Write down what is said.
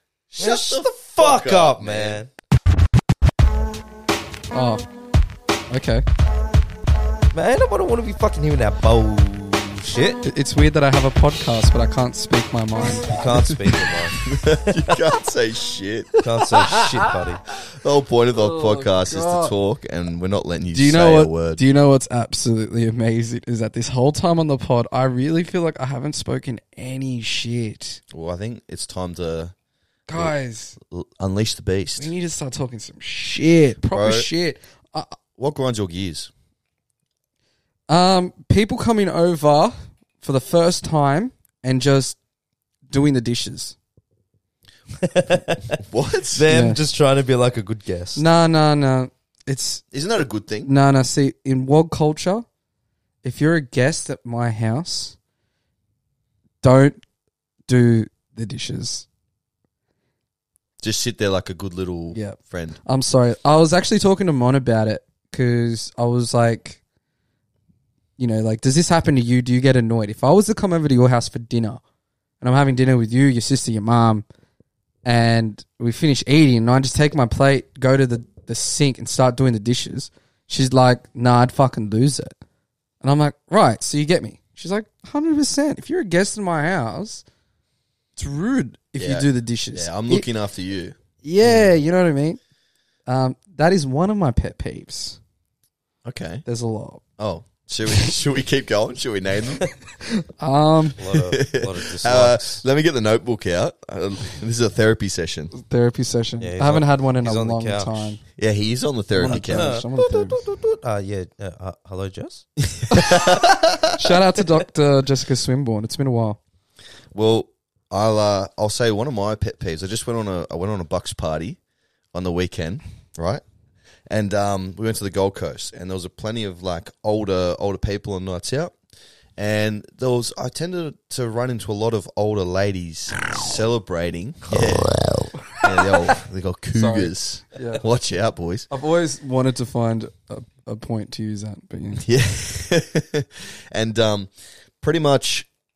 Shut, the, fuck, up, man. Oh. Okay. Man, I don't want to be fucking hearing that bullshit. It's weird that I have a podcast, but I can't speak my mind. You can't speak your mind. You can't say shit. You can't say shit, buddy. The whole point of the Oh, podcast is God. to talk, and we're not letting you Do you say know a what? word. Do you know what's absolutely amazing is that this whole time on the pod, I really feel like I haven't spoken any shit, well, I think it's time to guys. l- unleash the We beast. need to start talking some shit, proper Bro. shit. Uh, What grinds your gears? um, people coming over for the first time and just doing the dishes. What? Them Yeah. just trying to be like a good guest. No, no, no. It's Isn't that a good thing? No, no. See, in WOG culture, if you're a guest at my house, don't do the dishes. Just sit there like a good little Yeah. friend. I'm sorry. I was actually talking to Mon about it because I was like, you know, like, does this happen to you? Do you get annoyed? If I was to come over to your house for dinner and I'm having dinner with you, your sister, your mom, and we finish eating and I just take my plate, go to the, the sink and start doing the dishes, she's like, nah, I'd fucking lose it. And I'm like, right, so you get me. She's like, 100%. If you're a guest in my house, it's rude if Yeah. you do the dishes. Yeah, I'm It- looking after you. yeah, you know what I mean. Um, that is one of my pet peeves. Okay. There's a lot. Oh, should we should we keep going? Should we name them? Um, A lot of, a lot of Uh, dislikes. let me get the notebook out. Uh, this is a therapy session. therapy session. Yeah, he's I haven't on- had one in a he's on the long couch. time. Yeah, he is on the I'm therapy on the couch. couch. I'm on the Uh, yeah. Uh, uh, hello, Jess. therapy. Shout out to Doctor Jessica Swinburne. It's been a while. Well, I'll uh, I'll say one of my pet peeves. I just went on a I went on a Bucks party on the weekend, right? And um, we went to the Gold Coast, and there was a plenty of like older older people on nights out, and there was I tended to run into a lot of older ladies celebrating. Yeah, yeah they, all, they got cougars. Yeah. Watch out, boys. I've always wanted to find a, a point to use that, but yeah. Yeah. and um, pretty much